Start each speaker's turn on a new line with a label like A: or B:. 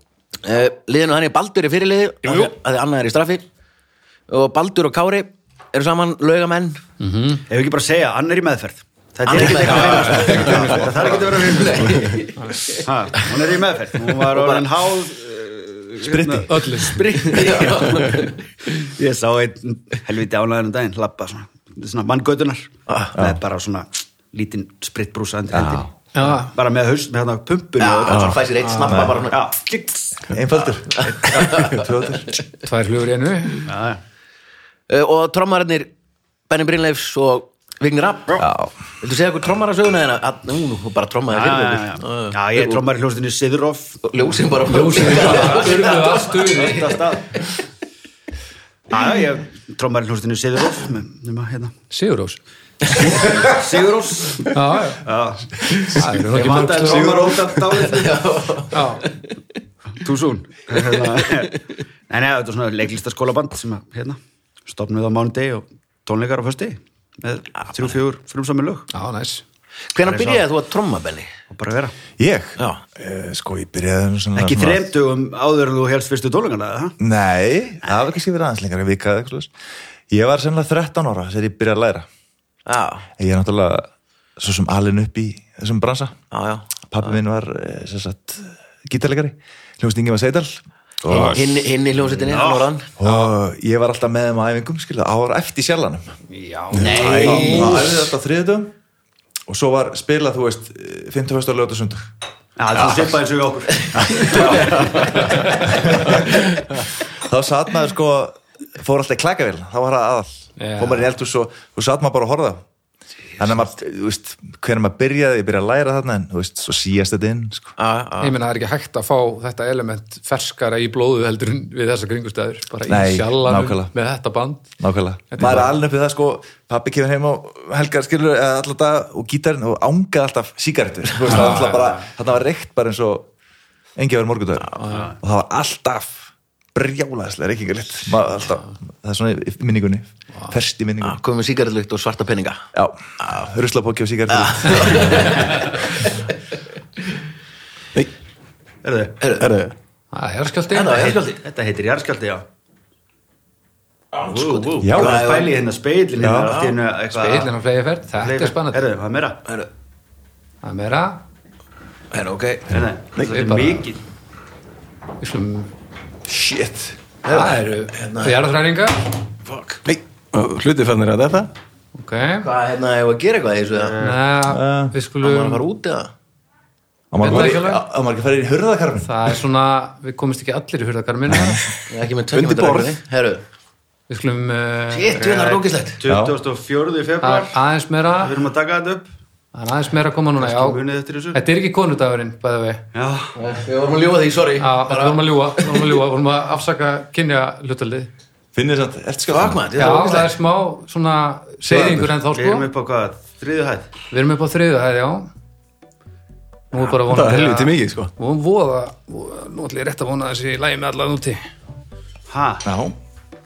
A: eh, liðinu þannig að Baldur er fyrirliði af því að því annað er í straffi og Baldur og Kári eru saman laugamenn
B: ef ekki bara að segja, annar í meðferð þetta er ekki eitthvað vinnu það er ekki að vera vinnu hún er í meðferð, hún var orðin háð eh,
C: Spritti.
D: öllu
B: ég sá einn helviti ánæðan um daginn lappa svona, svona manngötunar
D: Ah,
B: það er bara svona lítinn spritbrúsa undir hendinni
D: Já.
B: bara með haust, með hérna hann pumpun
A: Svo fæ sér eitt snappa bara svona
C: Einfaldur Tvöldur
D: tvær flugur í einu
A: Eh, Og trommararnir Benny Brynleifs og Vignir Rapp Viltu segja eitthvað trommarasöguna þeirna? Að- Nú, nú, bara trommaði fyrir okkur Eh,
B: já, ég trommar í hljóstinni Siðurov
A: Ljósin bara
D: ljósið er bara urðu að stuði
B: já, ég trommar í hljóstinni Siðurov nema hérna
D: Sigurós
B: Sigurós
D: já, já. það eru nú
B: ég
D: ekki mörg
B: vantaði
D: slög.
B: trommar út af dálítið
D: Já.
B: too soon Hérna, en já, þetta er svona leiklistaskólaband sem að, hérna, stopnum við á mánudegi og tónleikar á fösti með þrjú, fjögur, frumsamir lög
D: já, næs
A: Hvernig byrjaði þú að tromma, Benny?
B: og bara vera.
C: Ég?
A: Já.
C: Eh, Sko, ég byrjaði svona-
B: Ekki
C: svona-
B: þrem dögum áður en þú helst fyrstu tónleikana, eða? það?
C: Nei, það var kannski verið aðeins lengar en vika eða eitthvað svoleiðis. Ég var sennilega 13 ára þegar ég byrjaði að læra
A: Já,
C: Ég er náttúrulega svo sem alin upp í þessum bransa
A: já, já
C: Pappi minn var eh, sem sagt gítarleikari Hljómsnýngi Ingi var Seidal og,
A: Hinn hinn í hljómsveitinni, hann voru hann
C: og ég var alltaf með þeim á æfingum skilja, ára eftir sjálfanum
A: Nei,
C: Það er þetta þriðutum og svo var spilað, þú veist, 51. og lögta sundag
B: Já, það er svipað eins og við okkur.
C: þá satt maður sko fór alltaf í klakavél, þá var það aðall
D: Já.
C: fór maður í eldhús og þú satt maður bara að horfa á. þannig að maður, þú veist hvernig maður byrjaði, ég byrjaði að læra þarna en þú veist, svo síast þetta inn sko.
D: ég meina það er ekki hægt að fá þetta element ferskara í blóðu heldur en við þessa kringustæður bara
C: Nei,
D: í sjallanum
C: nákvæmlega.
D: með þetta band
C: nákvæmlega,
D: Þetta er
C: maður er
D: bara-
C: alveg uppið það sko pappi kemur heim og helgar skilur eða alltaf dag og gítarinn og ángaði alltaf sígarettur, þú veist, það var alltaf bara þarna var reykt bara eins og engi verið morgundöður og það var alltaf brjálæðislega reykingarlitt Maður alltaf, það er svona í minningunni ferst í minningunni
A: komum við sígaretlugt og svarta peninga
C: Já, ruslapokki og sígarettur
D: Ah,
B: Erðu,
E: Herru,
D: það er skjöldi
A: En það er
B: þetta,
A: skjöldi
B: þetta heitir jarðskjaldi, já.
D: Sko,
B: Vú, vú. Já,
C: Já.
B: það er bæli hérna speilin hérna, allt í hennu eitthvað.
D: speilin á flegiferð, þetta er spennandi
B: Erðu, hvað er meira?
A: Herru,
D: það er meira,
A: herru, ok
B: Nei,
D: Nei,
B: þetta er
D: bara-
B: mikið.
D: við slum
C: Shit
D: það eru fjarafræningar
A: Fuck
E: nei, hluti fannir að þetta
D: ok,
A: Hvað, hérna, hefur að gera eitthvað í þessu
D: Eh,
A: það?
D: Næ,
E: Eh,
D: við
A: Var að
D: skulum
A: fara út eða?
C: Á maður
D: Þetta
C: ekki
D: ekki
C: að
D: alveg?
C: á- á maður ekki að fara inn í hurðakarfin
D: það er svona, við komumst ekki allir í hurðakarminu
A: Ég er Ekki með tveggja
E: Undir
A: metra
E: borð.
A: reglunni. Herru,
D: við skulum uh,
A: shit, þú hérna er rókislegt
B: 24.
D: það
B: februar,
D: er aðeins meira
B: við erum að taka þetta upp.
D: það er aðeins meira að koma núna, já
B: munið eftir þessu.
D: þetta er ekki konudagurinn, bæða við
B: Já,
A: Eh, Við vorum að ljúa því, sorry
D: Já, við vorum að ljúa, við vorum að ljúa, við vorum að afsaka kynja hlutaldið.
C: Finnir samt, sko. ertu skjátt
A: Fuck, maður,
D: Já,
A: þetta er
D: það
A: rókislegt
D: er smá svona seyðingur en þá
B: við
D: sko.
B: erum upp á hvað, þriðu hæð.
D: Við erum upp á þriðu hæð, já. Nú er bara
E: Það
D: vonandi
E: er helviti mikið, sko.
D: Nú er voða, voða- nú ætlum ég rétt að vona að þessi lægi með alla núti.
B: Ha,
C: Já,